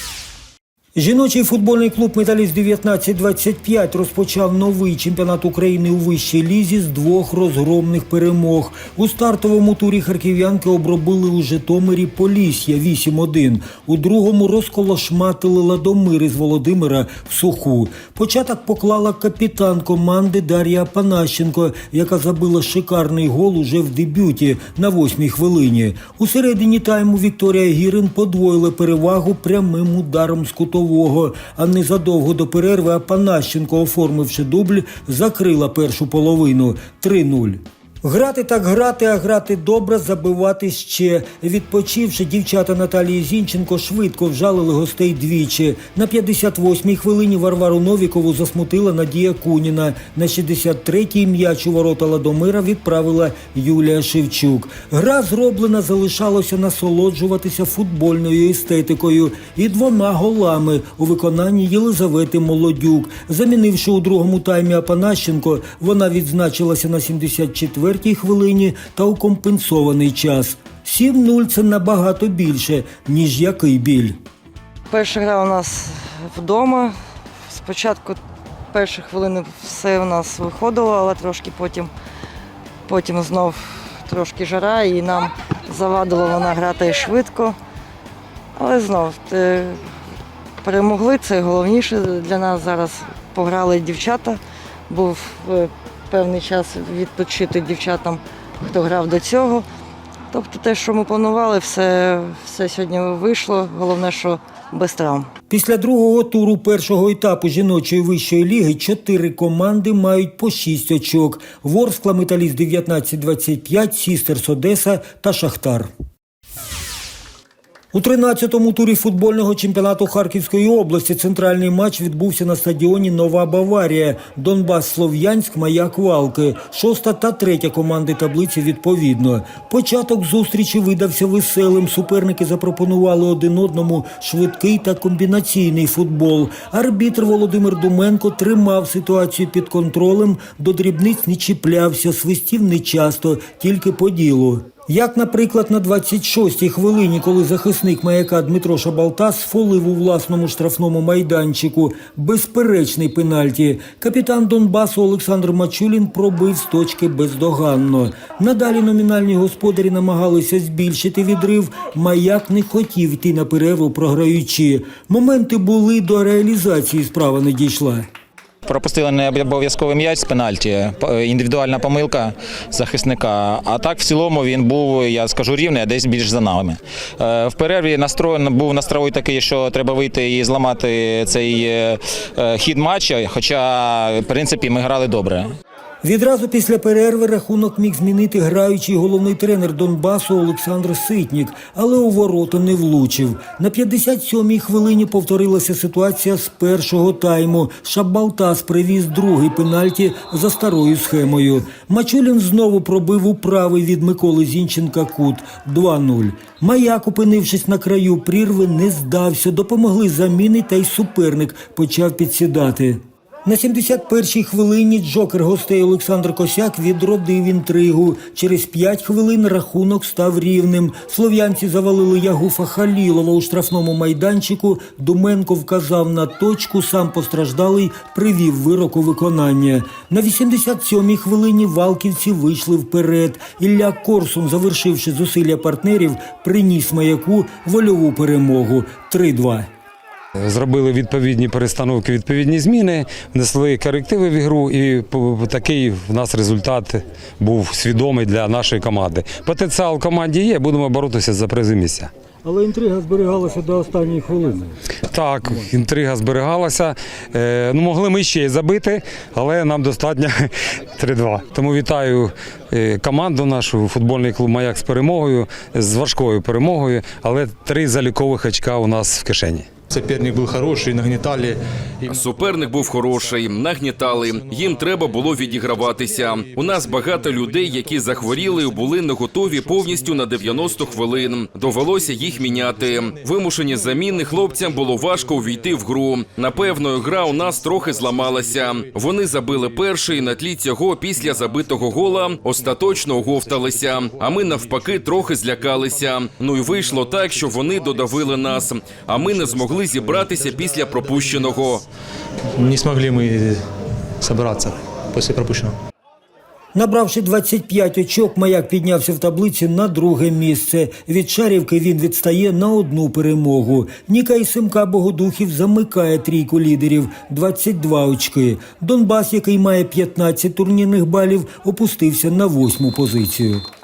Жіночий футбольний клуб Металіст 1925 розпочав новий чемпіонат України у вищій лізі з двох розгромних перемог. У стартовому турі харків'янки обробили у Житомирі Полісся 8-1. У другому розколошматили Ладомири з Володимира в суху. Початок поклала капітан команди Дар'я Панащенко, яка забила шикарний гол уже в дебюті на восьмій хвилині. У середині тайму Вікторія Гірин подвоїла перевагу прямим ударом з кутового, а незадовго до перерви Апанащенко, оформивши дубль, закрила першу половину 3-0. Грати так грати, а грати добре, забивати ще. Відпочивши, дівчата Наталії Зінченко швидко вжалили гостей двічі. На 58-й хвилині Варвару Новікову засмутила Надія Куніна. На 63-й м'яч у ворота Ладомира відправила Юлія Шевчук. Гра зроблена, залишалося насолоджуватися футбольною естетикою і двома голами у виконанні Єлизавети Молодюк. Замінивши у другому таймі Апанащенко, вона відзначилася на 74-й хвилині та у компенсований час. 7-0 – це набагато більше, ніж який біль. Перша гра у нас вдома. Спочатку перші хвилини все у нас виходило, але трошки потім, потім знов трошки жара і нам завадило вона грати швидко. Але знов е, перемогли, це головніше для нас зараз. Пограли дівчата. Був е, певний час відпочити дівчатам, хто грав до цього. Тобто те, що ми планували, все, все сьогодні вийшло. Головне, що без травм. Після другого туру першого етапу жіночої вищої ліги чотири команди мають по шість очок. Ворскла, Металіст 19-25, Сістерс Одеса та Шахтар. У 13-му турі футбольного чемпіонату Харківської області центральний матч відбувся на стадіоні Нова Баварія, Донбас Слов'янськ, Маяк Валки, шоста та третя команди таблиці відповідно. Початок зустрічі видався веселим. Суперники запропонували один одному швидкий та комбінаційний футбол. Арбітр Володимир Думенко тримав ситуацію під контролем, до дрібниць не чіплявся, свистів нечасто, тільки по ділу. Як, наприклад, на 26-й хвилині, коли захисник маяка Дмитро Шабалта сфолив у власному штрафному майданчику безперечний пенальті, капітан Донбасу Олександр Мачулін пробив з точки бездоганно. Надалі номінальні господарі намагалися збільшити відрив. Маяк не хотів йти на перерву, програючи. Моменти були до реалізації. Справа не дійшла. Пропустили не обов'язковий м'яч з пенальті, індивідуальна помилка захисника. А так в цілому він був, я скажу, рівний, а десь більш за нами. Е, В перерві настроєн був настрой такий, що треба вийти і зламати цей е, е, хід матча. Хоча, в принципі, ми грали добре. Відразу після перерви рахунок міг змінити граючий головний тренер Донбасу Олександр Ситнік, але у ворота не влучив. На 57-й хвилині повторилася ситуація з першого тайму. Шабалтас привіз другий пенальті за старою схемою. Мачулін знову пробив у правий від Миколи Зінченка кут 2-0. Маяк, опинившись на краю прірви, не здався. Допомогли заміни, та й суперник почав підсідати. На 71-й хвилині джокер гостей Олександр Косяк відродив інтригу. Через 5 хвилин рахунок став рівним. Слов'янці завалили Ягуфа Халілова у штрафному майданчику. Думенко вказав на точку, сам постраждалий привів вирок у виконання. На 87-й хвилині валківці вийшли вперед. Ілля Корсун, завершивши зусилля партнерів, приніс маяку вольову перемогу 3-2. Зробили відповідні перестановки, відповідні зміни, внесли корективи в ігру, і такий в нас результат був свідомий для нашої команди. Потенціал в команді є, будемо боротися за призи місця. Але інтрига зберігалася до останньої хвилини. Так, інтрига зберігалася. Е, ну, могли ми ще й забити, але нам достатньо 3-2. Тому вітаю е, команду нашу, футбольний клуб Маяк з перемогою, з важкою перемогою, але три залікових очка у нас в кишені. Соперник был хороший, нагнетали. И Суперник був хороший, нагнітали. Їм треба було відіграватися. У нас багато людей, які захворіли, були не готові повністю на 90 хвилин. Довелося їх міняти. Вимушені заміни хлопцям було важко увійти в гру. Напевно, гра у нас трохи зламалася. Вони забили перший на тлі цього після забитого гола остаточно оговталися. А ми навпаки трохи злякалися. Ну і вийшло так, що вони додавили нас. А ми не змогли зібратися після пропущеного. не смогли мы собраться после пропущенного. Набравши 25 очок, маяк піднявся в таблиці на друге місце. Від Шарівки він відстає на одну перемогу. Ніка і Симка Богодухів замикає трійку лідерів 22 очки. Донбас, який має 15 турнірних балів, опустився на восьму позицію.